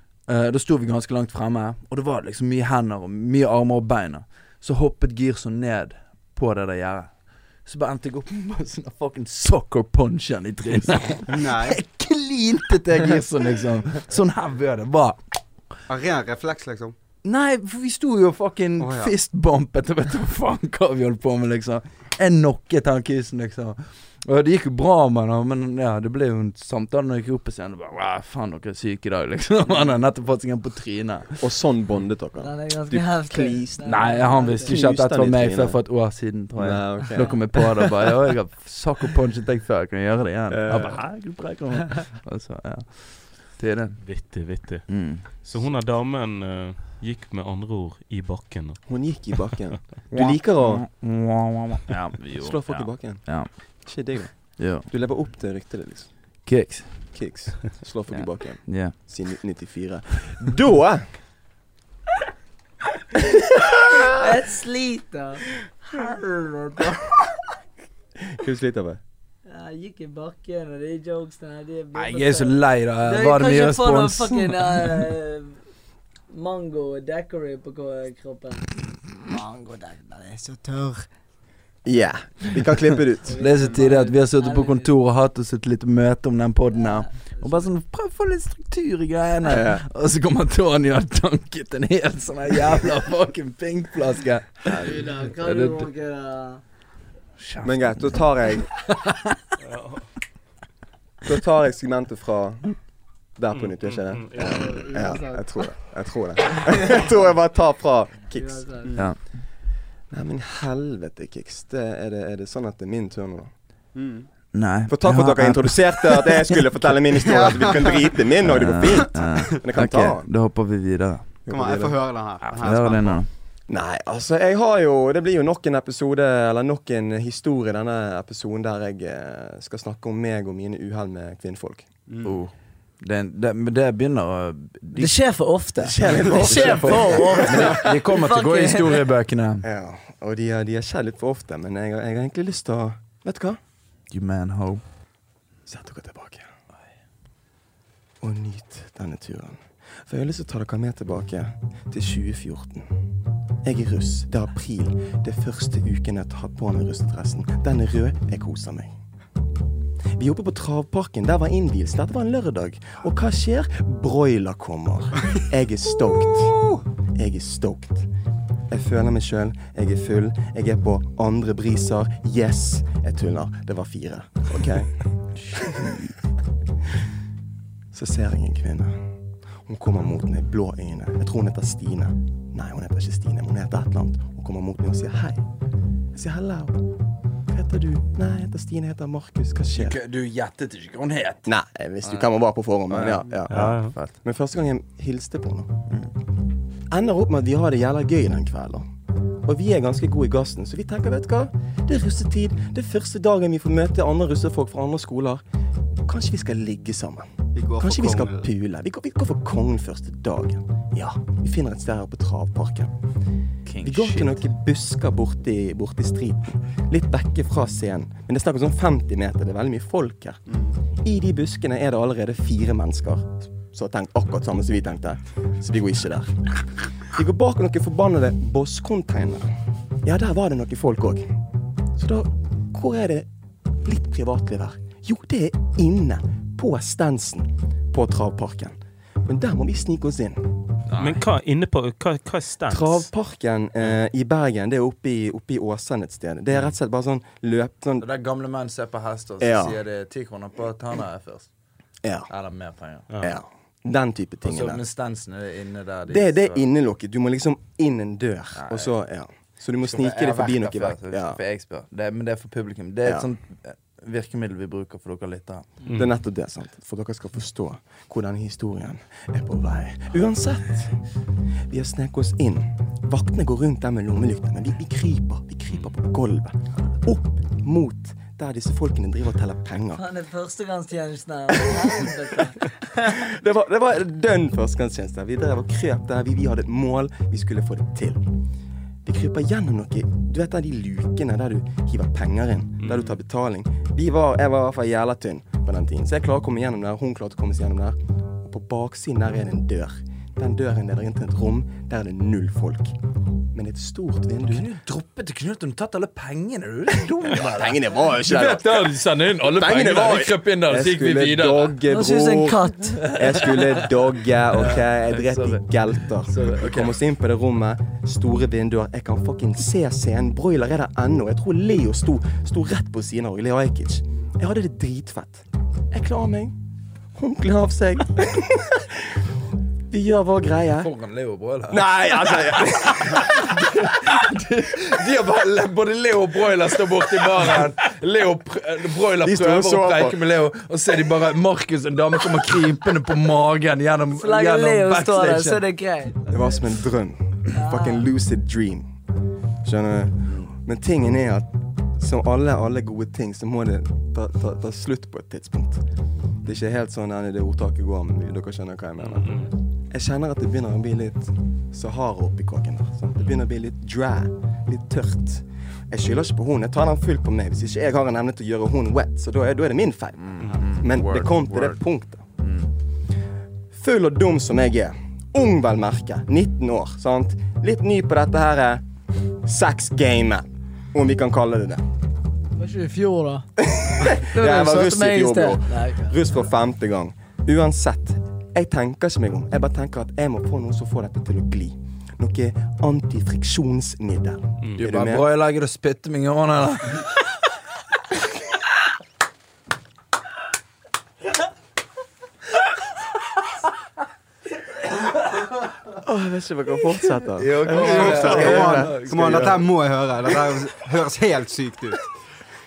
Uh, da sto vi ganske langt fremme, og det var liksom mye hender og mye armer og bein. Så hoppet Girson ned på det der gjerdet. Så bare endte jeg opp med sånn fucking soccer punchen i trynet. Jeg klinte til Girson, liksom. Sånn her bør det være. Ren refleks, liksom. Nei, for vi sto jo fucking oh, ja. fistbumpet og vet du hva faen hva vi holdt på med, liksom. Jeg noe, han kissen, liksom. Og det gikk jo bra med det, men ja, det ble jo en samtale når jeg gikk opp på scenen. og Bare, faen, dere er syke i dag, liksom. Han har nettopp fått seg en på trynet. Og sånn bondet dere. Den er ganske heftig. Nei, han visste ikke at dette var meg før for et år siden, tror jeg. Nei. Da kom jeg på det og bare Ja, jeg har sucker punchet deg før, kan jeg gjøre det igjen? Han bare Hæ, du breker meg. Og så, ja. Tiden. Vittig, vittig. Mm. Så hun er damen uh, gikk med andre ord i bakken. Hun gikk i bakken. Du liker å ja, slå folk i bakken. Ja. Ikke deg, da. Du lever opp til ryktet ditt, liksom. Kicks. Kicks. Slå folk Ja. i bakken. Yeah. Siden 1994. Da Jeg sliter. Helvete. Hva du sliter med? Jeg gikk i bakken, og de jokesene de Nei, jeg er så lei, da. Det Var det kan mye ikke få noe respons? fucking eh, mango daiquiri på kroppen. Mango daiquiri, er så tørr. Ja. Vi kan klippe det ut. Det er så tidlig at vi har sittet på kontoret og hatt oss et lite møte om den poden her. Og bare sånn Prøv å få litt struktur i greiene. Ja. Og så kommer Tony og har tanket en hel sånn jævla fucking pinkflaske. Ida, Kan du det- ikke Kjeft. Men greit, da tar jeg Da tar jeg segmentet fra der på nytt, gjør ikke Mm, det? mm, Ja, jeg tror det. Jeg tror det. Jeg tror jeg bare tar fra Kicks. Ja. Nei, men helvete, Kicks. Det, er, det, er det sånn at det er min tur nå, da? Mm. Nei. For takk for at dere introduserte at jeg skulle fortelle min historie. At vi kan drite min Når det går fint. Men jeg kan Ok, ta den. da hopper vi videre. Kom an, jeg får høre den her. Jeg Den få her er høre din nå. Nei, altså jeg har jo Det blir jo nok en episode, eller nok en historie i denne episoden der jeg eh, skal snakke om meg og mine uhell med kvinnfolk. Mm. Oh. Det, det, det begynner å de, Det skjer for ofte. skjer litt for Det skjer for ofte. de kommer til å gå i historiebøkene. Ja. Og de, har- de har skjedd litt for ofte, men jeg, jeg har egentlig lyst til å Vet du hva? You man ho. Sett dere tilbake. Og nyt denne turen. For jeg har lyst til å ta dere med tilbake til 2014. Jeg er russ. Det er april. Det er første uken jeg har på meg russedressen. Den er rød. Jeg koser meg. Vi er oppe på Travparken. Der var innvielse. Dette var en lørdag. Og hva skjer? Broiler kommer. Jeg er stoked. Jeg er stoked. Jeg føler meg sjøl. Jeg er full. Jeg er på andre briser. Yes. Jeg tuller. Det var fire. OK? Så ser jeg en kvinne. Hun kommer mot meg, blå øyne. Jeg tror hun heter Stine. Nei, hun heter ikke Stine. men Hun heter et eller annet. Hun kommer mot meg og sier hei. Jeg sier hello. Hva heter du? Nei, jeg heter Stine. Jeg heter Markus. Hva skjer? Du gjettet ikke hva hun het. Nei, jeg visste jo hvem hun var på forhånd, men ja. ja. Ja, ja. Men første gang jeg hilste på henne Ender opp med at vi har det jævla gøy den kvelden. Og vi er ganske gode i gassen, så vi tenker, vet du hva? Det er russetid. Det er første dagen vi får møte andre russefolk fra andre skoler. Kanskje vi skal ligge sammen? Vi Kanskje vi skal pule? Vi går, vi går for kongen første dagen. Ja, vi finner et sted her på Travparken. King Vi går til noen busker borti, borti stripen. Litt vekke fra scenen. Men det er snakk om sånn 50 meter. Det er veldig mye folk her. I de buskene er det allerede fire mennesker som har tenkt akkurat samme som vi tenkte. Så vi går ikke der. Vi går bak noen forbannede Boss-containere. Ja, der var det noen folk òg. Så da Hvor er det litt privatliv her? Jo, det er inne. På stansen på Travparken. Men der må vi snike oss inn. Men hva inne på Hva, hva er stans? Travparken eh, i Bergen, det er oppe i, oppe i Åsen et sted. Det er rett og slett bare sånn løp... Sånn, Det der gamle menn ser på hester, så Ja. sier de ti kroner på Tana først. ja, Eller mer penger. ja. Den type ting. med stansen er det inne der. de- Det, det er innelukket. Du må liksom inn en dør, Nei, og så Ja. Så du må snike deg forbi noe vekk. Ja. For jeg spør. Det, men det er for publikum. Det er Ja. et sånt virkemiddel vi bruker for dere lyttere. Det er nettopp det, sant. For dere skal forstå hvordan historien er på vei. Uansett. Vi har sneket oss inn. Vaktene går rundt der med lommelyktene. vi, vi kryper. Vi kryper på gulvet. Opp mot der disse folkene driver og teller penger. Faen, det er førstegangstjenesten her. Det var, det var dønn førstegangstjeneste. Vi drev og krøp der. Vi, vi hadde et mål. Vi skulle få det til. Kryper gjennom noe Du vet de lukene der du hiver penger inn? Der du tar betaling? Vi var, jeg var i hvert fall jævla tynn på den tiden, så jeg klarer å komme gjennom der. Hun klarte å komme seg gjennom der. Og på baksiden der er det en dør. Den døren leder inn til et rom. Der er det null folk. Men et stort vindu. Kunne du droppet til Knut og tatt alle pengene, du? er dum. Pengene var jo ikke der. der de sender inn alle Pengene var- krøp inn der, Jeg skulle dogge, Nå synes en bror. katt. Jeg skulle dogge, OK? Jeg dret i gelter. Okay. Kom oss inn på det rommet. Store vinduer. Jeg kan fucking se scenen. Broiler er der ennå. Jeg tror Leo sto, sto rett på siden av Leo Ajkic. Jeg hadde det dritfett. Jeg klarer meg. Hun kler av seg. Vi gjør vår greie. Foran Leo Broiler. Nei, altså De har bare, både Leo og Broiler står borti baren. Leo eh, Broiler De prøver å preike med Leo, og så er de bare Markus en dame kommer krypende på magen gjennom, Så gjennom Leo står der, så er det greit. Det var som en drøm. Fucking lucid dream. Skjønner du? Men tingen er at som alle, alle gode ting, så må det ta, ta, ta slutt på et tidspunkt. Det er ikke helt sånn det ordtaket går, men dere skjønner hva jeg mener. Jeg kjenner at det begynner å bli litt Sahara oppi kåken der. Sant? Det begynner å bli litt dry. Litt tørt. Jeg skylder ikke på hun. Jeg tar den fullt på meg. Hvis ikke jeg har en evne til å gjøre hun wet, så da er, da er det min feil. Men det kom til det punktet. Full og dum som jeg er. Ung, vel merke. 19 år. sant? Litt ny på dette her eh, sex-gamet, om vi kan kalle det det. Var ikke det i fjor, da? Jeg var russ i fjor, bror. Russ for femte gang. Uansett. Jeg tenker ikke meg om. Jeg bare tenker at jeg må få noe som får dette til å gli. Noe antifriksjonsmiddel. Du Er du bare Bra Broiler, gidder du spytte meg i eller? Oh, jeg vet ikke om jeg kan fortsette. Jo, Jeg kom fortsette. Kom an, kom an, dette her må jeg høre. Dette høres helt sykt ut.